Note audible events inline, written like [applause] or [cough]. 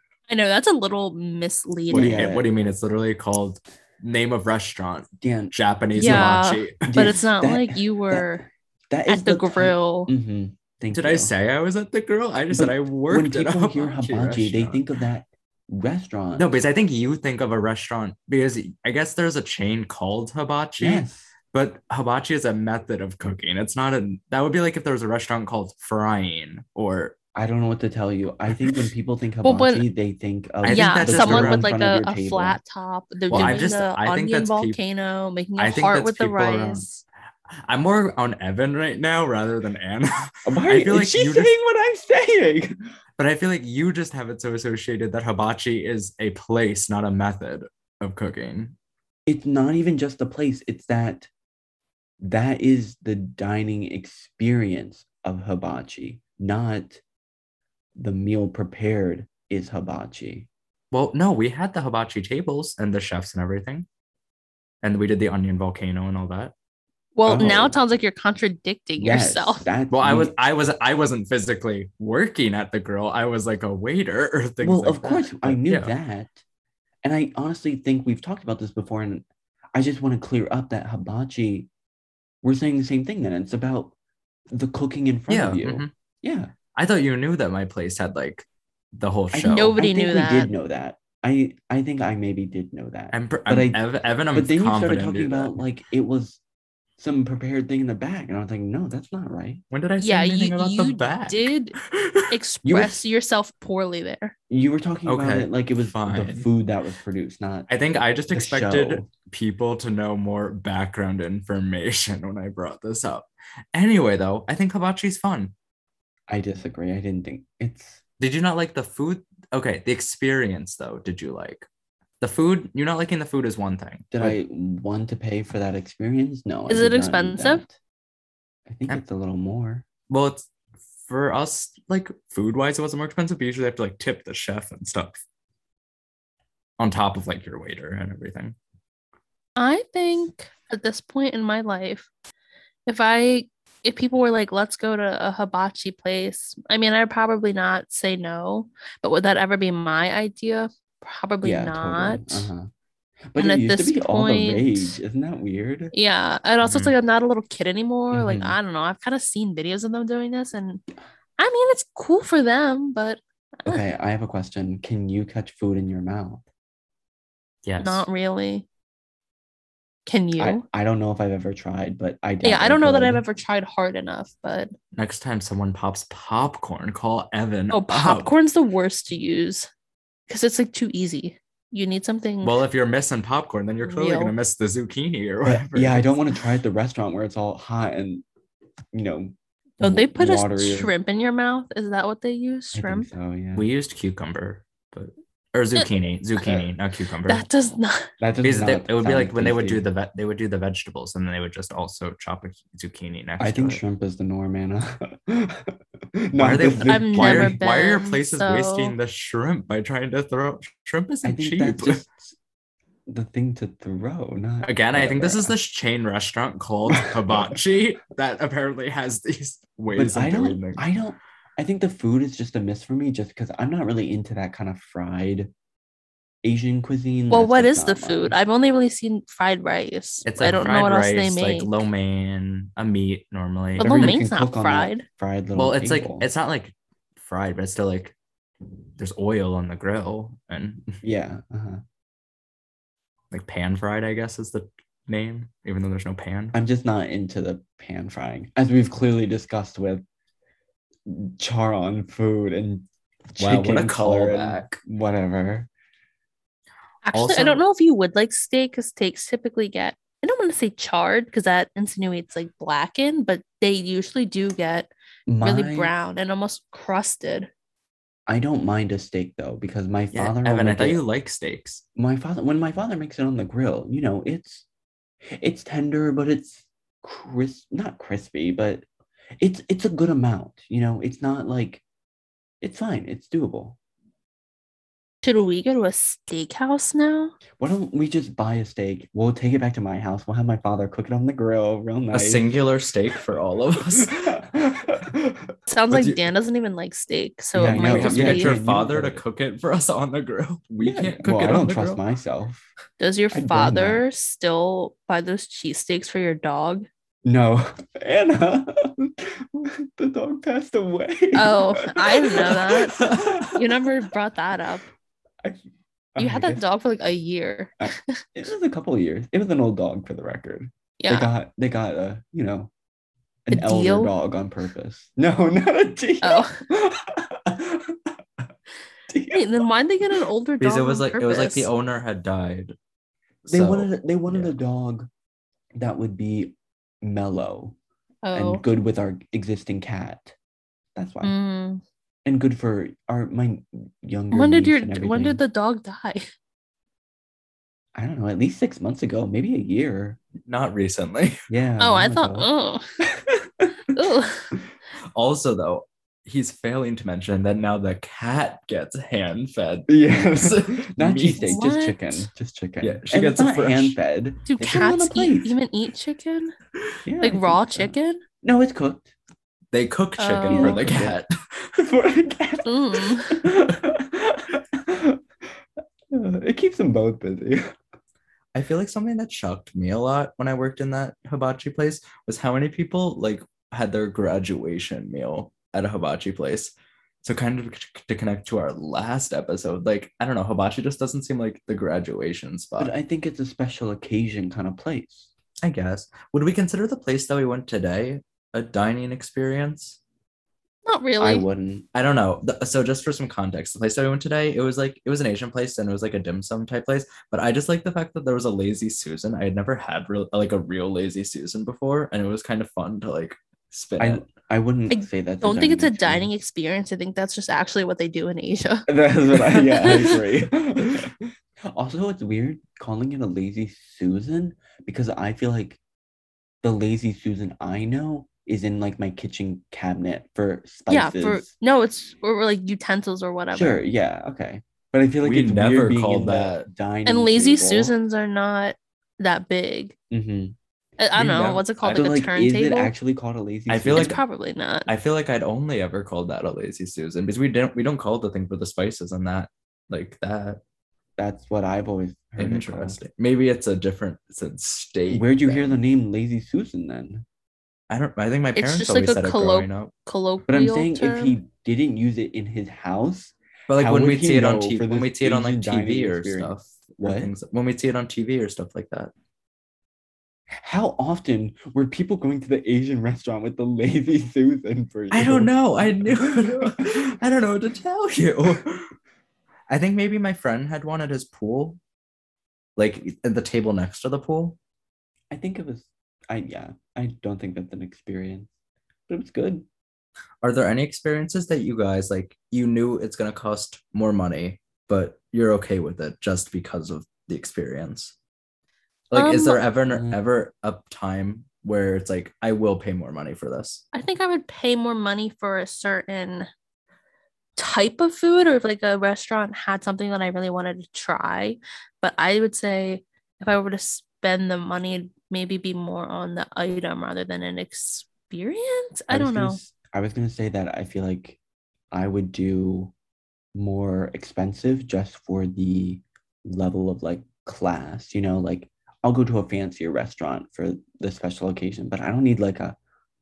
I know that's a little misleading. What do you- Yeah, What do you mean? It's literally called name of restaurant Dan, Japanese Yeah, hibachi. but it's not like you were that at the, grill. Mm-hmm. [laughs] Thank [laughs] Did you. I say I was at the grill? I just But said I worked when at a people hibachi, hear hibachi, they restaurant. think of that restaurant. No, because I think you think of a restaurant because I guess there's a chain called hibachi, yes, but hibachi is a method of cooking. It's not a that would be like if there was a restaurant called frying or I don't know what to tell you. I think when people think Well, hibachi, but- they think of I think yeah, that's just someone around with like in front a, of your a table. flat top. They're Well, I doing just- the I think onion that's peop- volcano, making I a think heart that's with the people around- rice. I'm more on Evan right now rather than Anna. [laughs] Why I feel is like she you saying just- what I'm saying? But I feel like you just have it so associated that hibachi is a place, not a method of cooking. It's not even just the place. It's that that is the dining experience of hibachi, not the meal prepared is hibachi. Well, no, we had the hibachi tables and the chefs and everything. And we did the onion volcano and all that. Well, now Oh. it sounds like you're contradicting Yes, yourself. that's Well, I the- was I was I wasn't physically working at the grill. I was like a waiter or things well like of course that. i But, knew yeah. that and i honestly think we've talked about this before and i just want to clear up that hibachi we're saying the same thing then it's about the cooking in front Yeah. of you Mm-hmm. mhm. yeah I thought you knew that my place had like the whole I show. know- Nobody I think knew we that. did know that i i think i maybe did know that I'm, pr- but I'm I- Ev- Evan, I'm but then you started confident talking knew that. about like it was some prepared thing in the back and i was like no that's not right when did I say Yeah, anything you- about the you back? [laughs] did Express yourself poorly there. you were talking about Okay, it like it was the fine. food that was produced not I think I just the expected show. people to know more background information [laughs] when I brought this up. Anyway, though, I think hibachi's fun. i disagree i didn't think it's Did you not like the food? Okay, the experience though, did you like? The food, you're not liking the food is one thing. Did but I want to pay for that experience? No. I Is did it not need expensive? that. I think Um, it's a little more. Well, it's for us, like food wise, it wasn't more expensive, but you usually have to like tip the chef and stuff on top of like your waiter and everything. I think at this point in my life, if I if people were like, let's go to a hibachi place, I mean I'd probably not say no, but would that ever be my idea? Probably not. Totally. Uh-huh. But And it at used this to be all the point- rage. Isn't that weird? Yeah. And also it's Mm-hmm. Mhm. like I'm not a little kid anymore. Like, Mhm. I don't know. I've kind of seen videos of them doing this and I mean it's cool for them, but uh, Okay, I have a question. Can you catch food in your mouth? Yes. Not really. Can you? I, I don't know if I've ever tried, but I doubt yeah, I don't know that I've could. ever tried hard enough, but Next time someone pops popcorn, call Evan. oh, up. popcorn's the worst to use because it's like too easy. You need something. Well, if you're missing popcorn, then you're clearly Real. gonna miss the zucchini or But, whatever. yeah, it I don't is. want to try at the restaurant where it's all hot and you know Oh, they put watery- a shrimp in your mouth. Is that what they use? I think Shrimp? So yeah, We used cucumber, but or zucchini, zucchini, not cucumber. Uh, That does not. that does Because they- not it would be sound like when they would do tasty. the ve- they would do the vegetables and then they would just also chop a zucchini next. I think to it. shrimp is the norm, Anna. [laughs] Why are they? this- this I've why, [laughs] are, part- never why are your been, places so- wasting the shrimp by trying to throw shrimp I isn't think cheap? that's just the thing to throw. Not [laughs] Again, I think this is whatever. this chain restaurant called [laughs] Hibachi that apparently has these ways But I of doing don't. things. I don't. I think the food is just a miss for me, just because I'm not really into that kind of fried Asian cuisine. Well, That's what just is the not food? mine. I've only really seen fried rice. It's like I don't fried know what else rice, they make. like lo mein, a meat normally. But Everyone lo mein's can not cook on that fried. Fried little. well, it's like table. it's not like fried, but it's still like there's oil on the grill and [laughs] yeah. Uh-huh. like pan fried, I guess is the name, even though there's no pan. I'm just not into the pan frying, as we've clearly discussed with char on food and Wow, what a chicken slur and callback. Whatever. Actually, Also- I don't know if you would like steak because steaks typically get, I don't want to say charred because that insinuates like blackened, but they usually do get really My- brown and almost crusted. I don't mind a steak though, because my Yeah, father. will Evan, I make thought it- you like steaks. my father when my father makes it on the grill you know it's it's tender but it's crisp not crispy but it's it's a good amount you know it's not like it's fine it's doable Should we go to a steakhouse now? why don't we just buy a steak we'll take it back to my house we'll have my father cook it on the grill real A nice [laughs] singular steak for all of us. Sounds But like you- Dan doesn't even like steak, so Yeah, [laughs] I it know, might we have just to get be. your Yeah, you father to cook it. cook it for us on the grill. We Yeah, can't cook well, it i on don't the trust grill. myself Does your I'd burn that. father still buy those cheesesteaks for your dog? no [laughs] anna the dog passed away Oh, I didn't know that [laughs] You [laughs] never brought that up. Oh, You had that dog for like a year. It was a couple of years. It was an old dog for the record. They Yeah. got they got a you know A an elder deal? dog on purpose. No, [laughs] not a deal. Oh, [laughs] Wait, [laughs] then why'd they get an older dog? Because it was on like it was like the purpose? owner had died. They So- wanted they wanted yeah. a dog that would be mellow Oh. and good with our existing cat. That's why. Mm. And good for our my younger. When did niece your and when did everything. the dog [laughs] die? I don't know, at least six months ago, maybe a year. not recently. [laughs] Yeah. Oh, I long thought. ago. Oh, [laughs] oh. Also, though, he's failing to mention that now the cat gets hand fed. Yes. [laughs] [laughs] Not Meat. cheesesteak, just chicken. oh. What? Just chicken. Yeah, she And it's gets a not fresh- hand fed. Do They put it on cats a eat, plate. even eat chicken? Yeah, Like I raw think so. chicken? No, it's cooked. [laughs] They cook chicken Oh. for the cat. For a cat. Mm, Uh, Mm. [laughs] it keeps them both busy. I feel like something that shocked me a lot when I worked in that hibachi place was how many people like had their graduation meal at a hibachi place. So kind of c- to connect to our last episode, like I don't know, hibachi just doesn't seem like the graduation spot. But I think it's a special occasion kind of place. I guess. Would we consider the place that we went today a dining experience? Not I really. wouldn't. I don't know. The- So just for some context, the place that we went today, it was like it was an Asian place and it was like a dim sum type place. But I just like the fact that there was a lazy Susan. I had never had real like a real lazy Susan before, and it was kind of fun to like spin. I it. I wouldn't I say that. Don't think it's a dining experience. I think that's just actually what they do in Asia. [laughs] That's what I, yeah, I agree. [laughs] also, it's weird calling it a lazy Susan because I feel like the lazy Susan I know is in like my kitchen cabinet for Yeah, spices. for no, it's or, or like utensils or whatever. Sure. Yeah. Okay. But I feel like We it's never weird being called in the that. dining And lazy table. susans are not that big. Mhm. I, I We don't know never- what's it I called, So, like a like, is it turntable. actually called a lazy? I feel it's Susan? like- probably not. I feel like I'd only ever called that a lazy Susan because we didn't we don't call the thing for the spices and that like that. that's what I've always heard. it called. Interesting. Maybe it's a different it's a state. Where'd you hear thing. the name Lazy Susan then? I don't. I think my It's parents just like always a said it colloq- growing up. Colloquial But I'm saying term. if he didn't use it in his house, But like How when would we he see it on know TV, for when this we see it on like Asian dining TV or experience? stuff, or what? things- when we see it on TV or stuff like that. How often were people going to the Asian restaurant with the Lazy Susan for you? I don't know. I [laughs] knew. I don't know what to tell you. I think maybe my friend had one at his pool, like at the table next to the pool. I think it was. I yeah. I don't think that's an experience. but it was good. Are there any experiences that you guys like you knew it's gonna cost more money, but you're okay with it just because of the experience? Like, is Um, there ever Mm. ever a time where it's like I will pay more money for this? I think I would pay more money for a certain type of food or if like a restaurant had something that I really wanted to try. But I would say if I were to spend the money, it'd maybe be more on the item rather than an experience. I, was don't gonna know. s- I was gonna say that I feel like I would do more expensive just for the level of like class, you know, like I'll go to a fancier restaurant for the special occasion, but I don't need like a